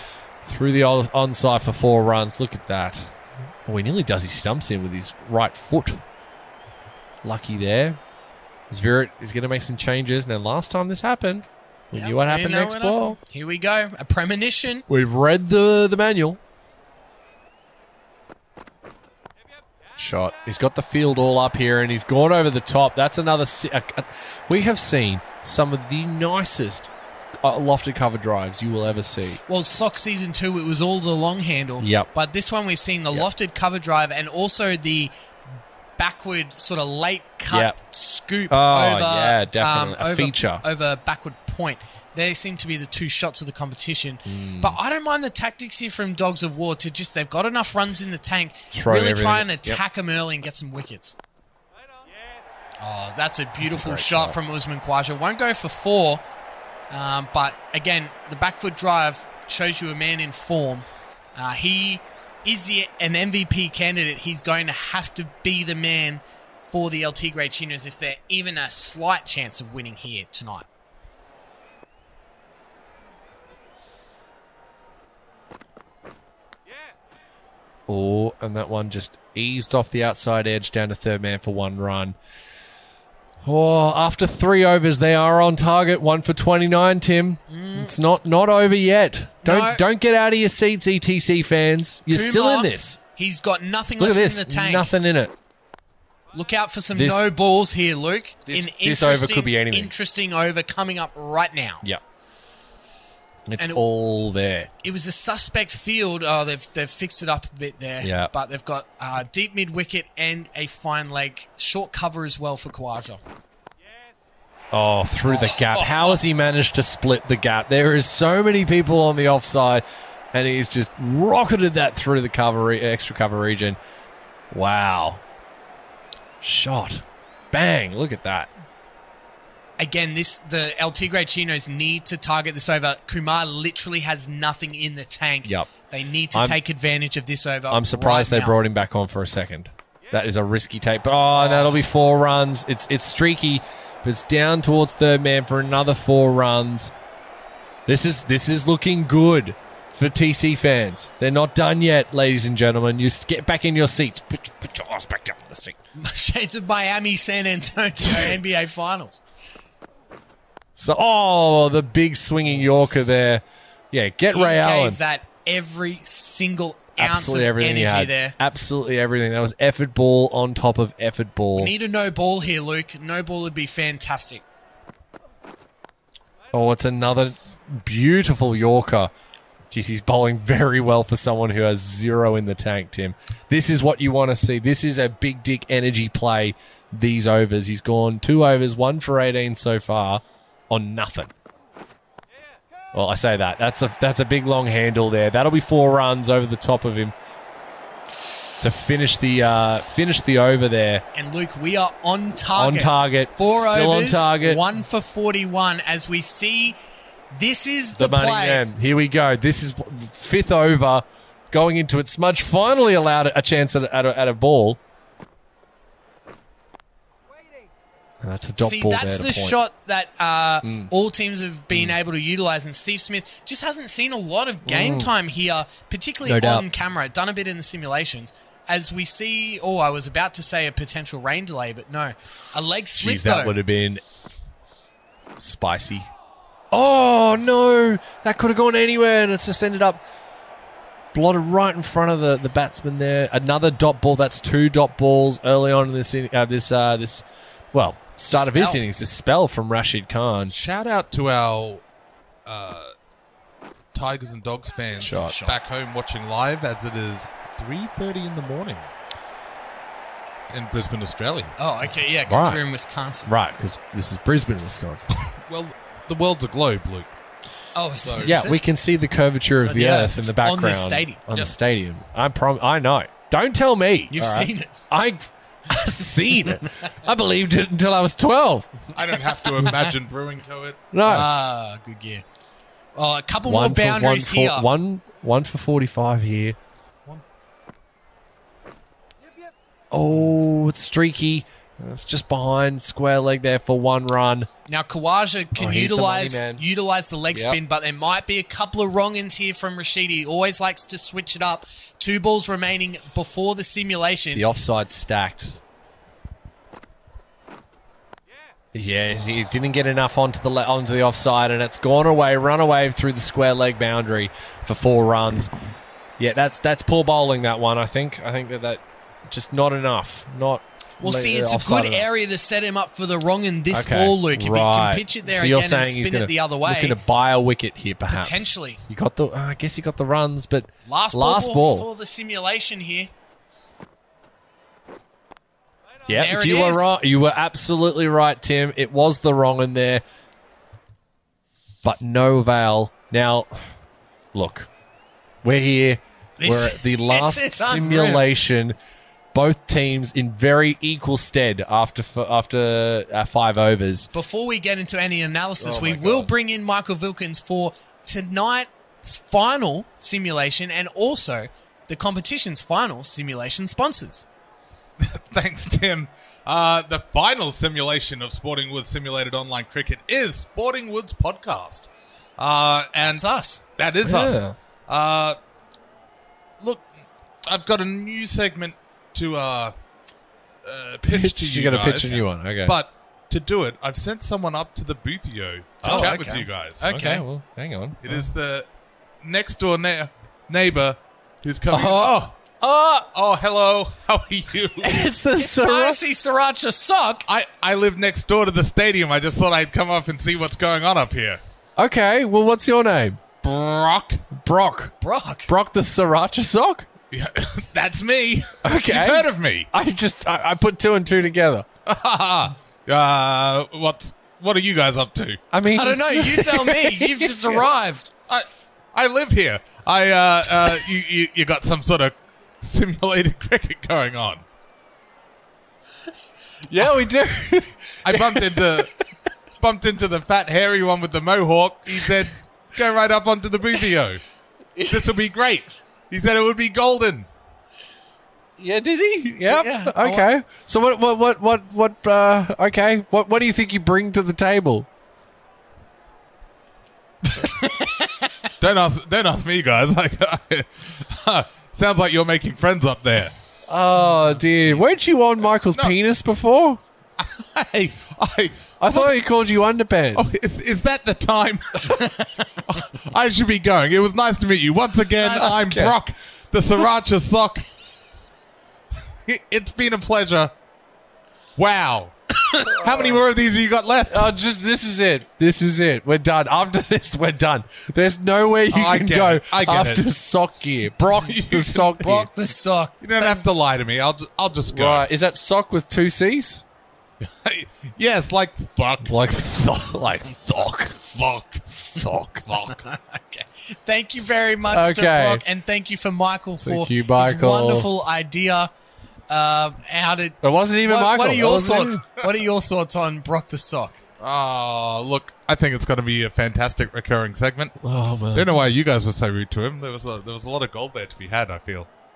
through the on- onside for four runs. Look at that. Oh, he nearly does He stumps in with his right foot. Lucky there. Zvirat is going to make some changes. Now, last time this happened, Yep, knew what happened know next ball. Here we go. A premonition. We've read the the manual. Shot. He's got the field all up here, and he's gone over the top. That's another. si- uh, uh, We have seen some of the nicest uh, lofted cover drives you will ever see. Well, SOCC season two, it was all the long handle. Yep. But this one, we've seen the lofted cover drive and also the backward sort of late cut Yep. scoop Oh, over. yeah, definitely. A over, feature. over backward point. They seem to be the two shots of the competition. Hmm. But I don't mind the tactics here from Dogs of Waugh to just they've got enough runs in the tank. Throw really everything- try and yep. attack them early and get some wickets. Oh, that's a beautiful great shot, shot. from Usman Khawaja. Won't go for four, um, but again, the back foot drive shows you a man in form. Uh, he is the, an MVP candidate. He's going to have to be the man for the El Tigre Chinos if they're even a slight chance of winning here tonight. Oh, and that one just eased off the outside edge down to third man for one run. Oh, after three overs, they are on target. One for twenty nine. Tim, it's not not over yet. Don't Mm. No. don't get out of your seats, ETC fans. You're still in this. He's got nothing Look left this. in the tank. Nothing in it. Look out for some This- no balls here, Luke. This- An this over could be anything. Interesting over coming up right now. Yeah. It's And it- all there. It was a suspect field. Oh, they've they've fixed it up a bit there. Yeah. But they've got uh, deep mid wicket and a fine leg, short cover as well for Khawaja. Oh, through the gap. How has he managed to split the gap? There is so many people on the offside, and he's just rocketed that through the cover, extra cover region. Wow. Shot. Bang. Look at that. Again, this the El Tigre Chinos need to target this over. Kumar literally has nothing in the tank. Yup. They need to I'm- take advantage of this over. I'm surprised right they now. brought him back on for a second. That is a risky take. But oh, that'll be four runs. It's it's streaky, but it's down towards third man for another four runs. This is this is looking good for TC fans. They're not done yet, ladies and gentlemen. You get back in your seats. Put, put your ass back down in the seat. Shades of Miami, San Antonio NBA Finals. So oh, the big swinging Yorker there. Yeah, get He Ray gave Allen. that every single ounce Absolutely of everything he energy had. there. Absolutely everything. That was effort ball on top of effort ball. We need a no ball here, Luke. No ball would be fantastic. Oh, it's another beautiful Yorker. Jeez, he's bowling very well for someone who has zero in the tank, Tim. This is what you want to see. This is a big dick energy play, these overs. He's gone two overs, one for 18 so far, on nothing. Well, I say that. That's a that's a big long handle there. That'll be four runs over the top of him to finish the uh, finish the over there. And Luke, we are on target. On target. Four Still on target. one for 41. As we see, this is the, the, money play. man. Here we go. This is fifth over, going into it. Smudge finally allowed a chance at, at, a, at a ball. And that's a dot See, ball that's there the point. Mm. shot that uh, all teams have been able to utilize, and Steve Smith just hasn't seen a lot of game time here, particularly Mm. No doubt. on camera. Done a bit in the simulations. As we see, oh, I was about to say a potential rain delay, but no, a leg slip Jeez, that though. would have been spicy. Oh no, that could have gone anywhere, and it's just ended up blotted right in front of the, the batsman there. Another dot ball. That's two dot balls early on in this uh, this uh, this well start of his Spell. innings. This spell from Rashid Khan. Shout out to our uh, Tigers and Dogs fans Shot. back home watching live as it is 3.30 in the morning in Brisbane, Australia. oh, okay, yeah, because Right. we're in Wisconsin. Right, because this is Brisbane, Wisconsin. Well, the world's a globe, Luke. Oh, so yeah, we can see the curvature of Of the, the earth earth in the on background the stadium. On Yep. the stadium, I prom- I know. Don't tell me. You've all right? seen it. I I've seen it. I believed it until I was twelve. I don't have to imagine Brewing Co. it. No, Ah, good year. Oh, a couple more one for one, boundaries for, here. one one for forty five here. Oh, it's streaky. It's just behind square leg there for one run. Now Khawaja can Oh, he's the utilize money utilize the leg Yep. spin, but there might be a couple of wrong-ins here from Rashidi. He always likes to switch it up. Two balls remaining before the simulation. The offside stacked. Yeah, he didn't get enough onto the le- onto the offside, and it's gone away, run away through the square leg boundary for four runs. Yeah, that's that's poor bowling that one. I think. I think that that just not enough. Not. Well, see, it's a good area to set him up for the wrong in this Okay, ball, Luke. If he can pitch it there so you're again saying and he's spin gonna, it the other way, looking to buy a wicket here, perhaps Potentially. You got the. Uh, I guess you got the runs, but last, last ball, ball. for the simulation here. Yeah, There it you were is. right. You were absolutely right, Tim. It was the wrong in there, but no avail. Now, look, we're here. This- we're at the this last is unreal. simulation. Both teams in very equal stead after f- after uh, five overs. Before we get into any analysis, Oh we my will bring in Michael Vilkins for tonight's final simulation and also the competition's final simulation sponsors. Thanks, Tim. Uh, the final simulation of Sporting Woods Simulated Online Cricket is Sporting Woods Podcast. Uh, and It's us. that is Yeah. us. Uh, look, I've got a new segment to uh, uh, pitch to you You're gonna pitch a new one, okay? But to do it, I've sent someone up to the boothio to Oh, chat with okay. you guys. Okay. okay, well, hang on. It is the next door na- neighbor who's coming. Oh. Oh, oh, hello. How are you? It's the I Syrah- see Sriracha sock. I, I live next door to the stadium. I just thought I'd come up and see what's going on up here. Okay, well, what's your name? Brock. Brock. Brock. Brock the Sriracha sock? Yeah, that's me. Okay. You've heard of me. I just I, I put two and two together. Uh, what's what are you guys up to? I mean, I don't know. You tell me. You've just arrived. I I live here. I uh, uh you, you you got some sort of simulated cricket going on. Yeah, we do. I bumped into bumped into the fat hairy one with the mohawk. He said, "Go right up onto the boothio. This will be great." He said it would be golden. yeah, did he? Yep. Yeah, I Okay. So what what what what what uh okay, what what do you think you bring to the table? Don't ask don't ask me, guys. Like, sounds like you're making friends up there. Oh dear. Weren't you on Michael's No. penis before? Hey, I I thought he called you underpants. Oh, is, is that the time? I should be going. It was nice to meet you. Once again. I'm Okay. Brock, the Sriracha Sock. It- It's been a pleasure. Wow. How many more of these have you got left? Oh, just this is it. This is it. We're done. After this, we're done. There's nowhere you Oh, I can go it. I get after it. sock gear. Brock the sock gear. Brock the sock. You don't have to lie to me. I'll just, I'll just go. Right, is that sock with two C's? yes, like fuck, Like th- like fuck, fuck, Thock. fuck. Okay. Thank you very much to Okay. Brock, and thank you for Michael for Thank you, his wonderful idea. Uh, how did? It wasn't even what, Michael. What are your thoughts? What are your thoughts on Brock the sock? Oh, look, I think it's going to be a fantastic recurring segment. Oh I man. don't know why you guys were so rude to him. There was a, there was a lot of gold there to be had. I feel